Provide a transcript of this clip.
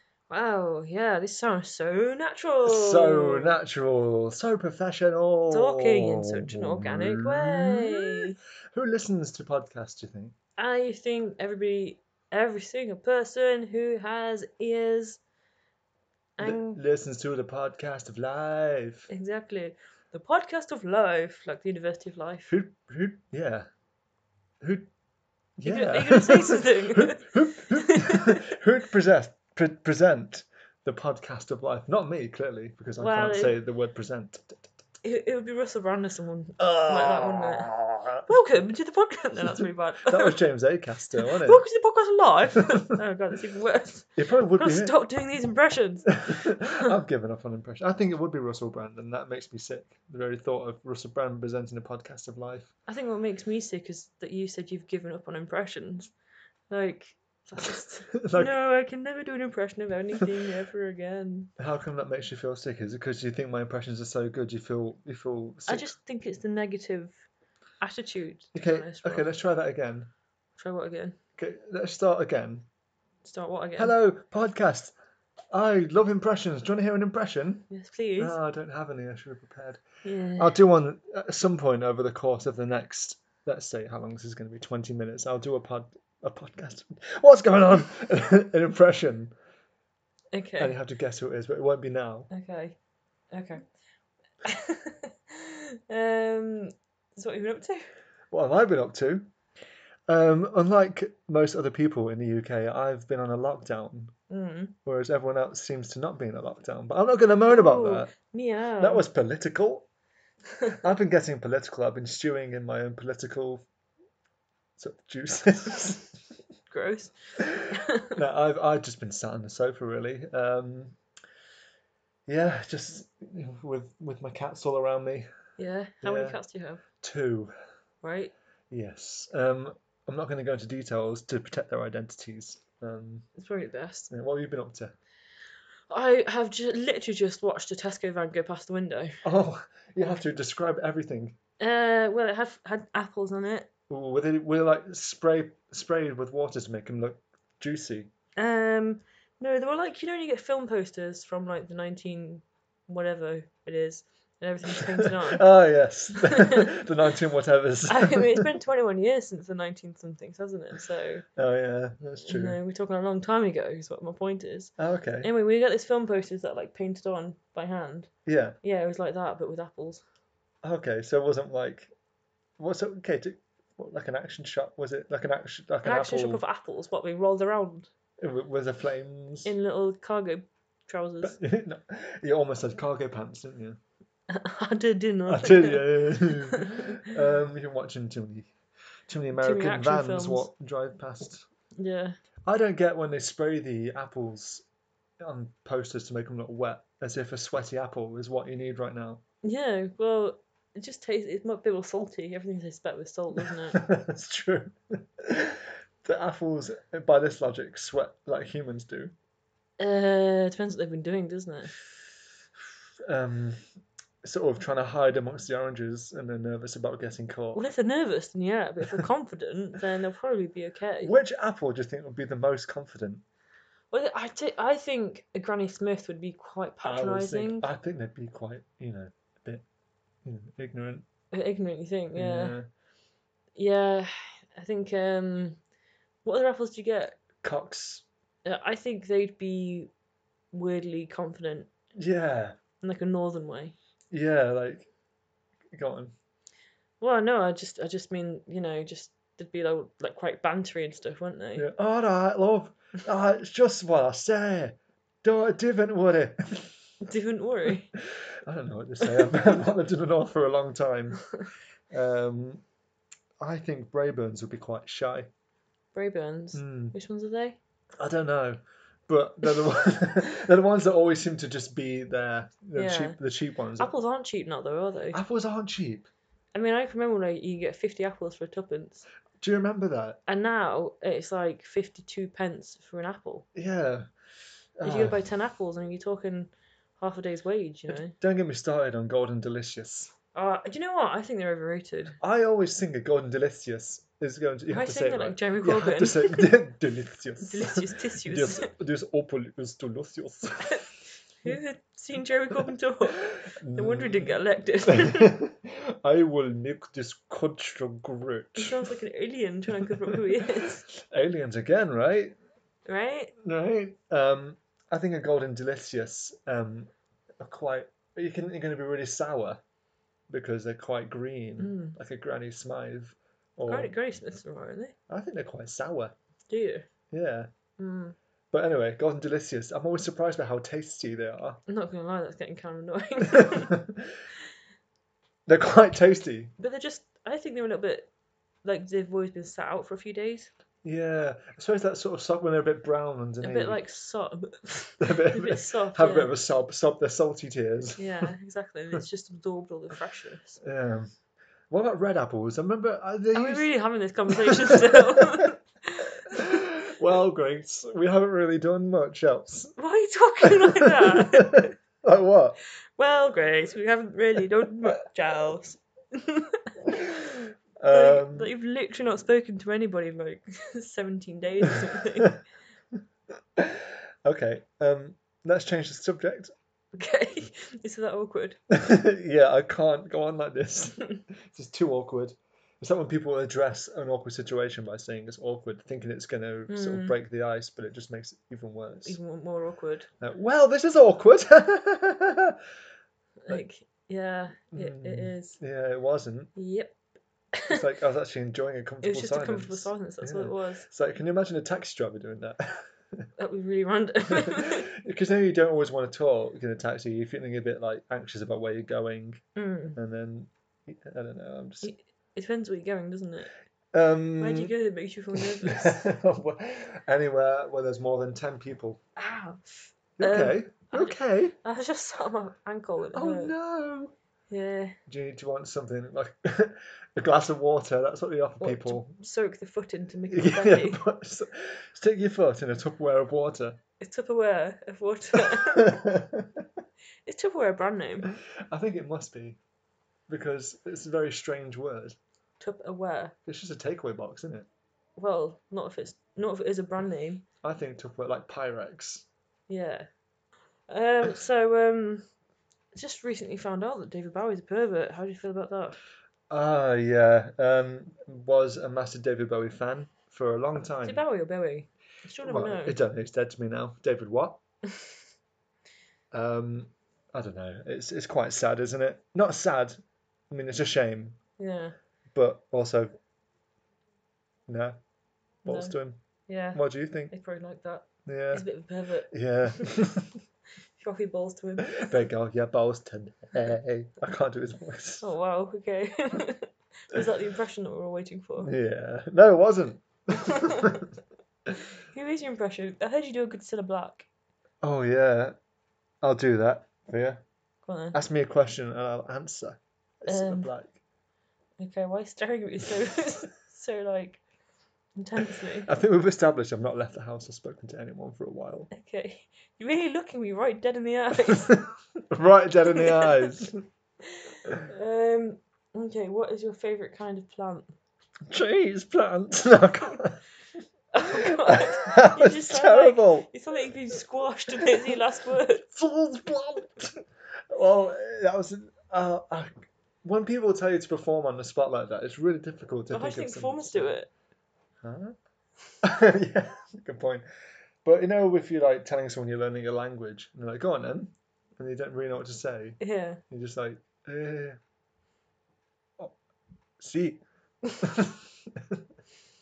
Wow, yeah, this sounds so natural. So natural, so professional. Oh. Talking in such an organic way. Who listens to podcasts, do you think? I think everybody, every single person who has ears, Li- and listens to the podcast of life. exactly the podcast of life, like the University of Life. Who, who, yeah. Who, You yeah. gonna- you gonna say something? who, who, who, who'd present, pre- present the podcast of life? Not me, clearly, because I Well, can't it- say the word present. It, it would be Russell Brand or someone. that, wouldn't it? Ah. Welcome to the podcast. No, that's really bad. that was James Acaster, wasn't it? Welcome to the podcast of life. oh god, that's even worse. It probably i would be. gotta stop doing these impressions. I've given up on impression. I think it would be Russell Brand, and that makes me sick. The very thought of Russell Brand presenting a podcast of life. I think what makes me sick is that you said you've given up on impressions. Like, that's just- like, no, I can never do an impression of anything ever again. how come that makes you feel sick? Is it because you think my impressions are so good? You feel you feel sick. I just think it's the negative attitude. to be okay. honest, Okay, Rob. let's try that again. Try what again? Okay, let's start again. Start what again? Hello, podcast. I love impressions. Do you want to hear an impression? Yes, please. No, I don't have any. I should have prepared. yeah. Uh, I'll do one at some point over the course of the next. Let's say how long this is going to be. Twenty minutes. I'll do a pod a podcast. What's going on? An impression, and you okay. have to guess who it is, but it won't be now. Okay. Okay. um. So what have you been up to? What have I been up to? Um, unlike most other people in the UK, I've been on a lockdown, Mm. whereas everyone else seems to not be in a lockdown. But I'm not going to moan about Ooh, Oh. that. Meow. That was political. I've been getting political. I've been stewing in my own political sort of juices. gross. no, I've I've just been sat on the sofa really. Um, yeah, just with with my cats all around me. yeah. How many Yeah. cats do you have? Two, Right. yes. Um, I'm not going to go into details to protect their identities. Um, It's probably the best. yeah, what have you been up to? I have ju- literally just watched a Tesco van go past the window. Oh, you have to describe everything. Uh, well, it had had apples on it. Ooh, Were they were they, like spray sprayed with water to make them look juicy? Um, no, they were like you know when you get film posters from like the nineteen whatever it is, and everything's painted on. oh yes, the nineteen whatever's. I mean, it's been twenty one years since the nineteen somethings, hasn't it? So oh yeah, that's you true. know, we're talking a long time ago. Is what my point is. Oh, okay, Anyway, we got these film posters that are, like painted on by hand. yeah. Yeah, it was like that, but with apples. Okay, so it wasn't like what's it, okay? To, what, like an action shot? Was it like an action like an, An action shot apple? of apples, what we rolled around it w- was there flames? in little cargo trousers. But- no, you almost had cargo pants, didn't you? I did, didn't I? I did. Yeah. um, you've been watching too many, too many American action vans films. walk drive past. Yeah. I don't get when they spray the apples on posters to make them look wet, as if a sweaty apple is what you need right now. Yeah, well, it just tastes. It's a bit more salty. Everything's they spat with salt, doesn't it? That's true. the apples, by this logic, sweat like humans do. uh, depends what they've been doing, doesn't it? um, sort of trying to hide amongst the oranges and they're nervous about getting caught. Well, if they're nervous, then yeah. But if they're confident, then they'll probably be okay. Which apple do you think would be the most confident? Well, I, t- I think a Granny Smith would be quite I always patronising. think, I think they'd be quite, you know, a bit you know, ignorant. Ignorant, you think? Yeah. yeah. I think. um What other apples do you get? Cox. Uh, I think they'd be weirdly confident Yeah. in like a northern way. Yeah, like, go on. Well, no, I just I just mean you know just they'd be like like quite bantery and stuff, wouldn't they? Yeah. All right, love. Ah, it's just what I say. Don't, different, would it? Don't worry. I don't know what to say. I've, I've not lived in the north for a long time. Um, I think Brayburns would be quite shy. Brayburns. Mm. Which ones are they? I don't know, but they're the, one, they're the ones that always seem to just be there. The, Yeah. cheap, the cheap ones. Apples aren't cheap now, though, are they? Apples aren't cheap. I mean, I can remember when I, you get 50 apples for a tuppence, Do you remember that? and now it's like 52 pence for an apple. Yeah. If Ah, you go to buy 10 apples, I mean, you're talking half a day's wage, you know? don't get me started on Golden Delicious. Uh, do you know what? I think they're overrated. I always think of Gordon Delicious is going to. You Am have I to say saying it that right. like Jeremy You have Corbyn? to say Delicious. Delicious tissues. This this opal is delicious. Who had seen Jeremy Corbyn talk? No wonder he didn't get elected. I will make this culture great. he sounds like an alien trying to cover up who he is, Aliens again, right? right? Right. Um, I think a golden delicious um, are quite. You can you're going to be really sour because they're quite green, Mm. like a Granny Smythe. Or Granny, Granny Smith's all right, aren't they? I think they're quite sour. Do you? Yeah. Mm. But anyway, golden delicious. I'm always surprised by how tasty they are. I'm not gonna lie, that's getting kind of annoying. they're quite tasty. but they're just, I think they're a little bit like they've always been sat out for a few days, Yeah, I suppose that sort of sub when they're a bit brown a underneath. bit like sob, They're a bit- a bit soft. have yeah. a bit of a sob, sob their salty tears. yeah, exactly. And it's just absorbed all the freshness. Yeah. Um, What about red apples? I remember uh, they Are we used- really having this conversation still? well, Grace, we haven't really done much else. Why are you talking like that? Like what? Well, Grace, we haven't really done much else. Like- Um, like you've literally not spoken to anybody in like 17 days or something. okay, um, let's change the subject. okay, is that awkward? yeah, I can't go on like this. it's just too awkward. It's like when people address an awkward situation by saying it's awkward, thinking it's going to sort of Mm. break the ice, but it just makes it even worse. Even more- more awkward. Like, well, this is awkward. yeah, Like, yeah, it, it Mm. is. it wasn't. Yep. It's like I was actually enjoying a comfortable It was just silence. a comfortable silence, that's all Yeah. it was. It's like, can you imagine a taxi driver doing that? That was really random. Because now you don't always want to talk in a taxi. You're feeling a bit like anxious about where you're going, mm. and then I don't know. I'm just. Y- It depends where you're going, doesn't it? Um, Where do you go that makes you feel nervous? Anywhere where there's more than 10 people. Ow. You Um, okay? You I- okay? I was just on my ankle. and it Oh hurt. no! Yeah. Do you, do you want something like a glass of water? That's what they offer Or to people. Soak the foot into Mickey's yeah, belly. but s- stick your foot in a Tupperware of water. It's Tupperware of water. I it's Tupperware brand name. think it must be because it's a very strange word. Tupperware. It's just a takeaway box, isn't it? Well, not if it's not if it is a brand name. I think Tupperware like Pyrex. Yeah. Um. So um, just recently found out that David Bowie's a pervert. How do you feel about that? Ah, yeah. Um, was a massive David Bowie fan for a long time. Is it Bowie or Bowie? I still don't Well, know. I don't know. It's dead to me now. David what? um, I don't know. It's it's quite sad, isn't it? Not sad. I mean, it's a shame, Yeah. but also, no. What's No. to him? Yeah. What do you think? They probably like that. Yeah, He's a bit of a pervert. yeah. Coffee balls to him. Big girl, yeah, Boston. Hey, I can't do his voice. Oh wow. Okay. Was that the impression that we were waiting for? Yeah, no, it wasn't. Who is your impression? I heard you do a good Cilla Black. oh yeah, I'll do that. Yeah, Go on ask me a question and I'll answer. It's Um, black. then. Okay, why are you staring at me so so like intensely? I think we've established I've not left the house or spoken to anyone for a while. Okay. You're really looking me right dead in the eyes. right dead in the eyes. um okay, what is your favourite kind of plant? Trees, plants. No, I can't. Oh god. that You was just sound like- terrible. You sound like you've been squashed and those are your last words. Fool's plant. Well, that was. Uh, uh, when people tell you to perform on the spot like that, it's really difficult to But how think do you of think something. performers do it? Huh? yeah, good point. But you know, if you're like telling someone you're learning a language, and they're like, "Go on then," and they don't really know what to say, Yeah. You're just like, eh. Oh, see.